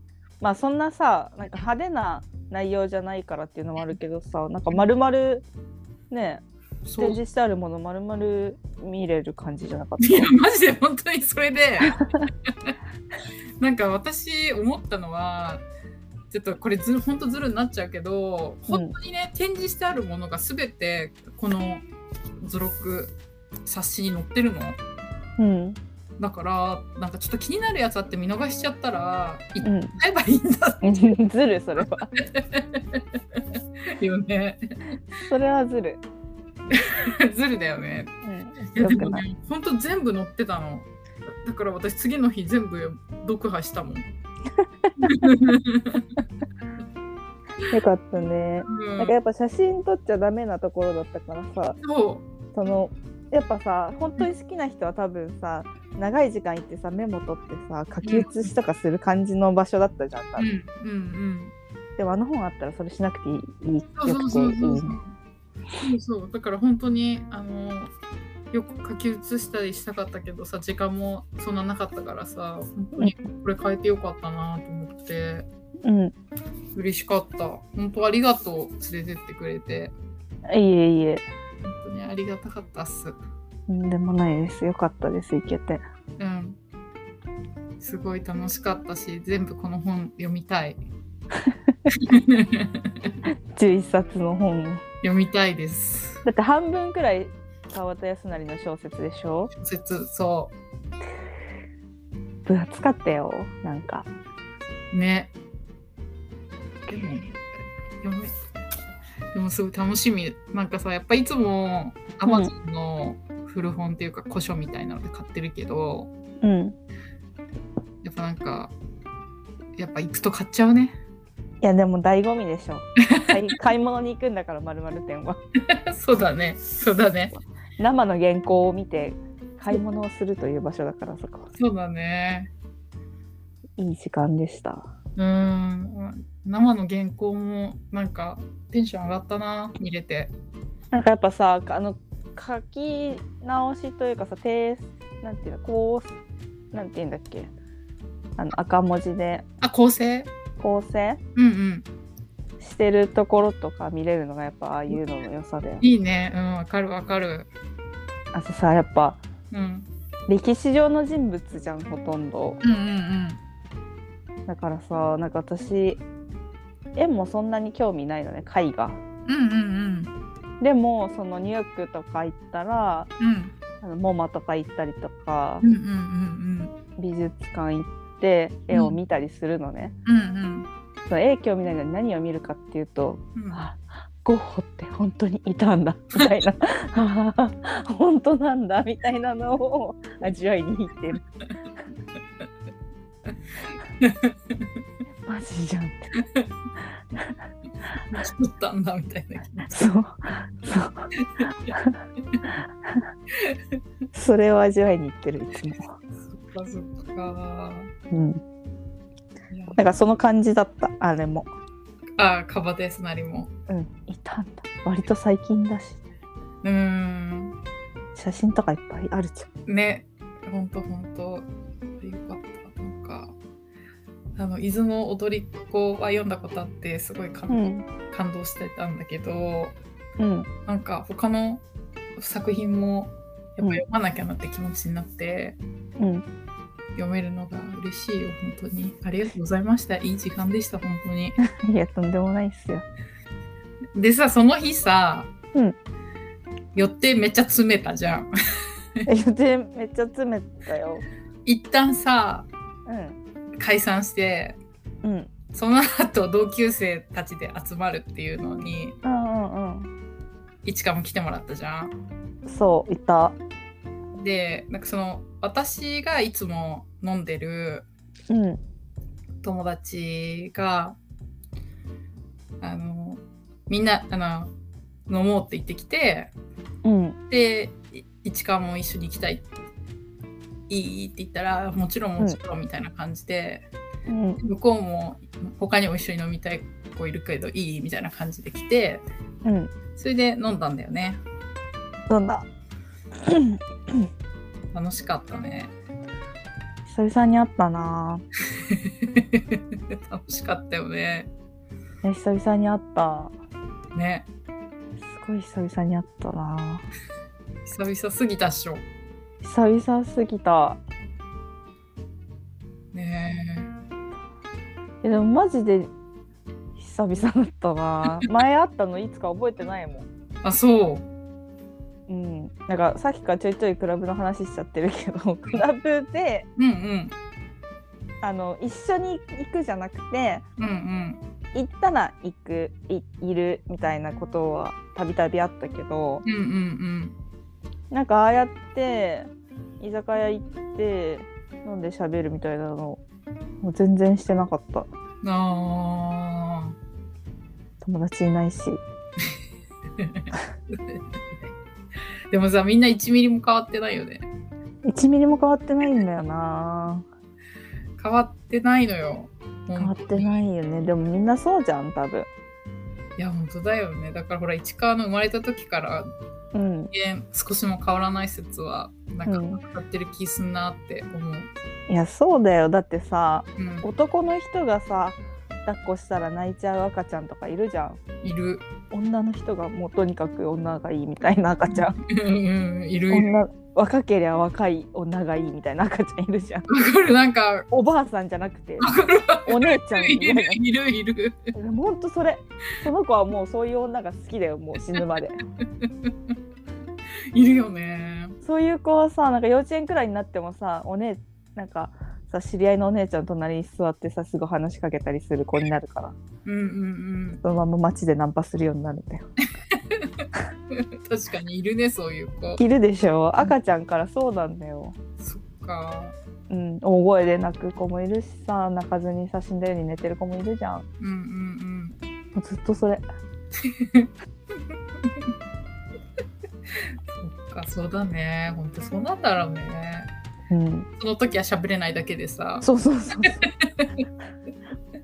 まあそんなさなんか派手な内容じゃないからっていうのもあるけどさなんか丸々ねそ展う示してあるもの丸々見れる感じじゃなかっいやたマジで本当にそれでなんか私思ったのはちょっとこれず本当ずるになっちゃうけど本当にね、展示してあるものが全てこの図録冊子に載ってるのうんだからなんかちょっと気になるやつあって見逃しちゃったら行っうちゃえばいいんだん ずるそれはっていうね それはずるずるだよねういやでん、よくもない。ね本当全部載ってたのだから私次の日全部読破したもん、よかったね。うんなんかやっぱ写真撮っちゃダメなところだったからさ、そうそのやっぱさ、本当に好きな人は多分さ、長い時間行ってさ、メモ取ってさ、書き写しとかする感じの場所だったじゃん。多う分んうんうんでもあの本あったらそれしなくていい、いいよそうそうくていそういそうそねう。そうそうだから本当にあのよく書き写したりしたかったけどさ時間もそんななかったからさ本当にこれ変えてよかったなと思ってうん、嬉しかった本当ありがとう連れてってくれていえいえ、本当にありがたかったっすとんでもないです。よかったです。行けて。うんすごい楽しかったし全部この本読みた い読11冊の本を。みたいですだって半分くらい川端康成の小説でしょ。説そ分厚かったよ。なんか。うねでも読めでもすごい楽しみなんかさやっぱいつもアマゾンの古本っていうか古書みたいなので買ってるけどうん。やっぱなんかやっぱ行くと買っちゃうねいやでも醍醐味でしょ買い 買い物に行くんだからまるまる店は そうだねそうだね生の原稿を見て買い物をするという場所だからそこそうだねいい時間でしたうん生の原稿もなんかテンション上がったな見れてなんかやっぱさあの書き直しというかさてなんていうのこうなんていうんだっけあの赤文字であ構成構成うんうんしてるところとか見れるのがやっぱああいうのの良さだよねいいねうんわかるわかるあとさやっぱうん歴史上の人物じゃんほとんどうんうんだからさなんか私絵もそんなに興味ないのね絵画うんうんうんでもそのニューヨークとか行ったらうんあのモマとか行ったりとかうんうんうん美術館行って絵を見たりするのね、うんうんその絵興味ないのに何を見るかっていうとうんあゴッホって本当にいたんだみたいな あ本当なんだみたいなのを味わいに行ってるマジじゃんって作ったんだみたいなそう そうそれを味わいに行ってるいつも、そっかそっかうん、いやなんかその感じだったあれもあカバテスなりもうんいたんだ割と最近だしうーん写真とかいっぱいあるじゃんねほんとほんとよかったなんかあの「伊豆の踊り子」は読んだことあってすごい感,、ん感動してたんだけどうんなんか他の作品もやっぱ読まなきゃなって気持ちになって、うん読めるのが嬉しいよ本当にありがとうございましたいい時間でした本当にいやとんでもないっすよ でさその日さ、うん寄ってめっちゃ詰めたじゃん え予定めっちゃ詰めたよ一旦さうん解散してうんその後同級生たちで集まるっていうのにうんうんいちかも来てもらったじゃん。うんそういたでなんかその私がいつも飲んでるうん友達があのみんなあの飲もうって言ってきてうんでいいちかも一緒に行きたいいいって言ったらもちろんもちろんみたいな感じで、うん向こうも他にも一緒に飲みたい子いるけどいいみたいな感じで来てうんそれで飲んだんだよねどんだ楽しかったね 久々に会ったな楽しかったよねぁえ久々に会ったねすごい久々に会ったな久々すぎたっしょぁ久々すぎたねえでもマジで久々だったな ぁ前会ったのいつか覚えてないもんえあそううん、なんかさっきからちょいちょいクラブの話しちゃってるけど クラブでうんうんあの一緒に行くじゃなくてうんうん行ったら行くいいるみたいなことはたびたびあったけどうんうんなんかああやって居酒屋行って飲んで喋るみたいなのもう全然してなかったうんあ友達いないしー でもさみんな1ミリも変わってないよね1ミリも変わってないんだよな変わってないのよ変わっていないよねでもみんなそうじゃん多分いや本当だよねだからほら市川の生まれた時からうん人間少しも変わらない説はなんうんか語ってる気すんなって思う、いやそうだよだってさうん男の人がさ抱っこしたら泣いちゃう赤ちゃんとかいるじゃんいる 女の人がもうとにかく女がいいみたいな赤ちゃんうんいるいる女若けりゃ若い女がいいみたいな赤ちゃんいる じゃんわかるなんかおばあさんじゃなくてわかるお姉ちゃんいみたるいいるいるなほんとそれその子はもうそういう女が好きだよもう死ぬまでいるよねそういう子はさなんか幼稚園くらいになってもさお姉なんかさ知り合いのお姉ちゃん隣に座ってさすぐ話しかけたりする子になるからうんうんそのまま街でナンパするようになるんだようん確かにいるねそういう子いるでしょ赤ちゃんからそうなんだよそっかうん、大声で泣く子もいるしさ泣かずにさ死んだように寝てる子もいるじゃんもうんうんうずっとそれうん。そっかそうだね。本当そうなんだろうね。うんその時は喋れないだけでさ。そうそうそうそう